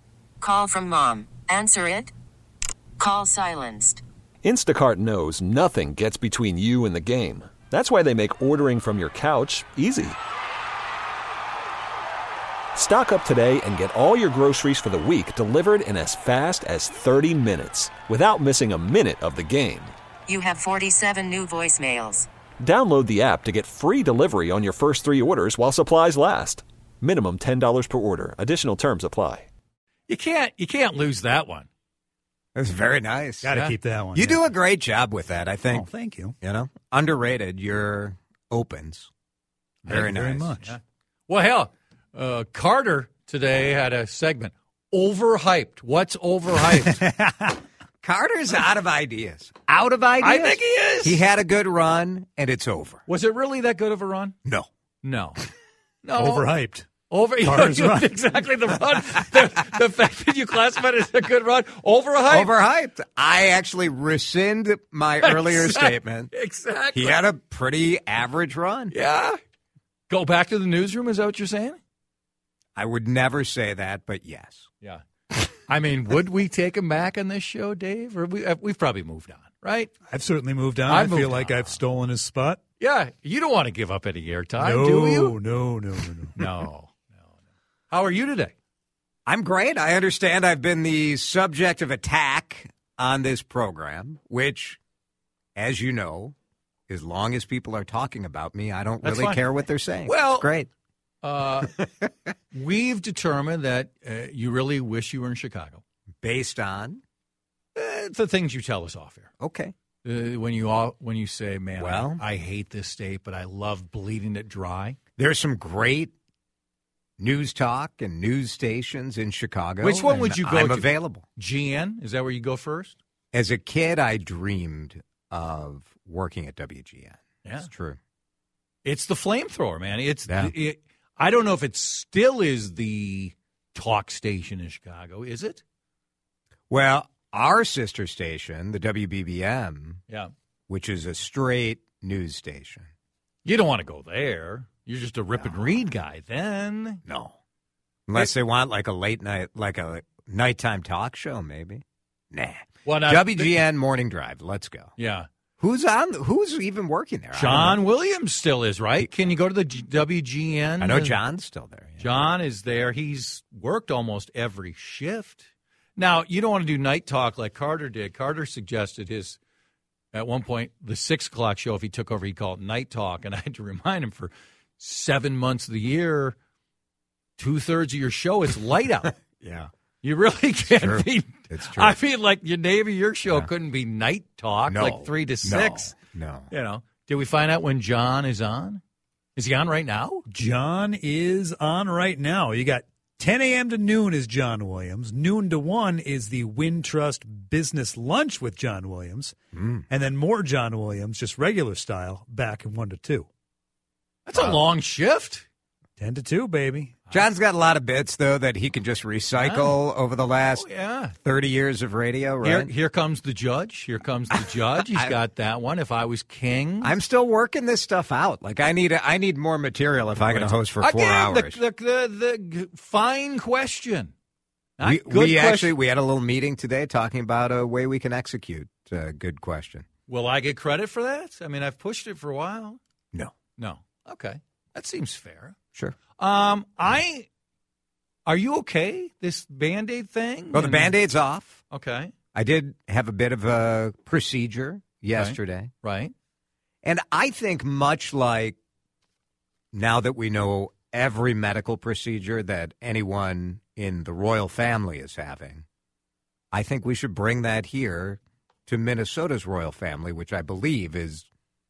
Call from mom. Answer it. Call silenced. Instacart knows nothing gets between you and the game. That's why they make ordering from your couch easy. Stock up today and get all your groceries for the week delivered in as fast as 30 minutes without missing a minute of the game. You have 47 new voicemails. Download the app to get free delivery on your first three orders while supplies last. Minimum $10 per order. Additional terms apply. You can't you can't lose that one. That's very nice. Gotta Yeah. keep that one, You yeah. Oh, do a great job with that. I think. thank you. You know, underrated. Your opens. Very nice. Yeah. Well, hell, uh, Carter today had a segment overhyped. What's overhyped? Carter's out of ideas. Out of ideas. I think he is. He had a good run, and it's over. Was it really that good of a run? No. No. No. Overhyped. Over Carter's you- run. exactly the run. the, the fact that you classify it as a good run, overhyped. Overhyped. I actually rescind my earlier statement. Exactly. He had a pretty average run. yeah. Go back to the newsroom. Is that what you're saying? I would never say that, but yes. Yeah. I mean, would we take him back on this show, Dave? Or we, uh, we've probably moved on, right? I've certainly moved on. I've I feel moved like on. I've stolen his spot. Yeah. You don't want to give up any airtime, no, do you? no, no, no, no. No, no, no. How are you today? I'm great. I understand I've been the subject of attack on this program, which, as you know, as long as people are talking about me, I don't That's really fine. care what they're saying. Well- it's great. Uh, we've determined that uh, you really wish you were in Chicago. Based on, Uh, the things you tell us off here. okay. Uh, when you all, when you say, "Man, Well- I, I hate this state, but I love bleeding it dry," There's some great news talk and news stations in Chicago. Which one and would you go I'm to? available. GN is that where you go first? As a kid, I dreamed of working at WGN. Yeah. It's true. It's the flamethrower, man. It's Yeah. it, I don't know if it still is the talk station in Chicago. Is it? Well, our sister station, the WBBM, Yeah. which is a straight news station. You don't want to go there. You're just a rip and read guy. Then No. Unless they want like a late night, like a nighttime talk show, maybe. Nah. well, now- WGN Morning Drive. Let's go. Yeah. Who's on? Who's even working there? I don't John know. Williams still is right. Can you go to the G- WGN? I know John's still there. yeah. John is there. He's worked almost every shift. Now you don't want to do night talk like Carter did. Carter suggested his at one point the six o'clock show. If he took over, he called it night talk, and I had to remind him for seven months of the year, two thirds of your show it's light out. Yeah. You really can't true. be. It's true. I mean, like your name of your show couldn't be night talk, No. like three to six. No. You know, did we find out when John is on? Is he on right now? John is on right now. You got 10 a.m. to noon is John Williams. Noon to 1 is the Wintrust Business Lunch with John Williams. And then more John Williams, just regular style, back in 1 to 2. That's a long shift. 10 to 2, baby. John's got a lot of bits though that he can just recycle over the last Oh, yeah. thirty years of radio. Here, Right. here comes the judge. Here comes the judge. He's got that one. If I was king, I'm still working this stuff out. Like I need, a, I need more material if I'm going to host for four Again, hours. The, the, the, the g- fine question. Not we good we question. actually we had a little meeting today talking about a way we can execute. Uh, good question. Will I get credit for that? I mean, I've pushed it for a while. No. No. Okay. That seems fair. Sure. Um, I. Are you okay? This band aid thing? Well, Oh, the And- band aid's off. Okay. I did have a bit of a procedure yesterday. Right. And I think, much like now that we know every medical procedure that anyone in the royal family is having, I think we should bring that here to Minnesota's royal family, which I believe is